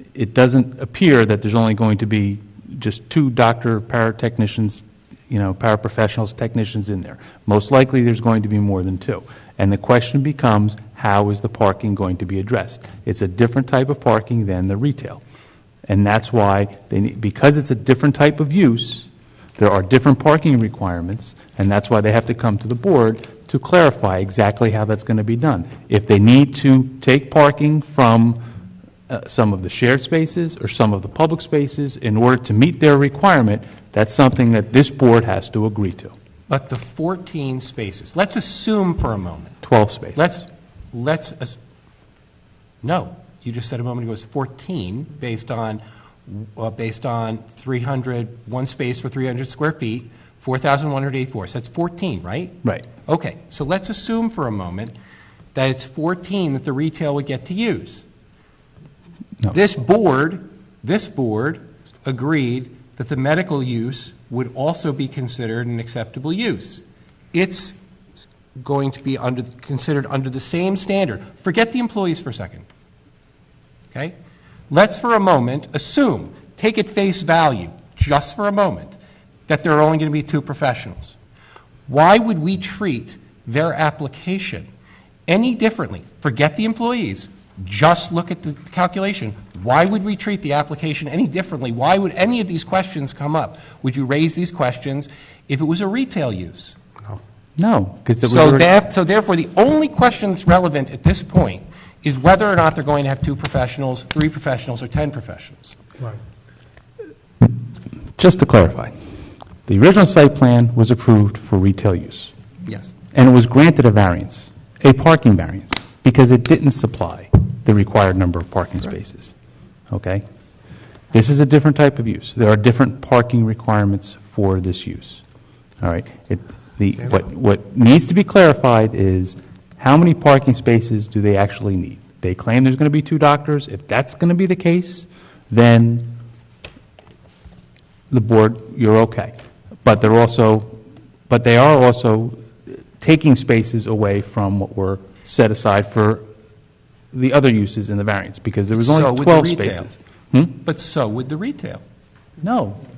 it doesn't appear that there's only going to be just two doctor, paratechnicians, you know, paraprofessionals, technicians in there. Most likely, there's going to be more than two. And the question becomes, how is the parking going to be addressed? It's a different type of parking than the retail. And that's why, they need because it's a different type of use, there are different parking requirements, and that's why they have to come to the board to clarify exactly how that's going to be done. If they need to take parking from uh, some of the shared spaces or some of the public spaces in order to meet their requirement, that's something that this board has to agree to. But the 14 spaces, let's assume for a moment 12 spaces. Let's, let's, as- no, you just said a moment ago it's 14, based on, uh, based on 300, one space for 300 square feet, 4,184, so that's 14, right? Right. Okay, so let's assume for a moment that it's 14 that the retail would get to use. No. This board, this board agreed that the medical use would also be considered an acceptable use. It's going to be under, considered under the same standard. Forget the employees for a second. Okay? Let's for a moment assume, take at face value, just for a moment, that there are only going to be two professionals. Why would we treat their application any differently? Forget the employees, just look at the calculation. Why would we treat the application any differently? Why would any of these questions come up? Would you raise these questions if it was a retail use? No, because it was So already... that, so therefore, the only question that's relevant at this point is whether or not they're going to have two professionals, three professionals, or 10 professionals. Right. Just to clarify, the original site plan was approved for retail use. Yes. and it was granted a variance, a parking variance, because it didn't supply the required number of parking spaces. Okay? This is a different type of use. There are different parking requirements for this use. All right? It, the, what, what needs to be clarified is how many parking spaces do they actually need? They claim there's going to be two doctors. If that's going to be the case, then the board, you're okay. But they're also, but they are also taking spaces away from what were set aside for the other uses in the variance, because there was So only would the 12 retail. spaces. But so would the retail. No,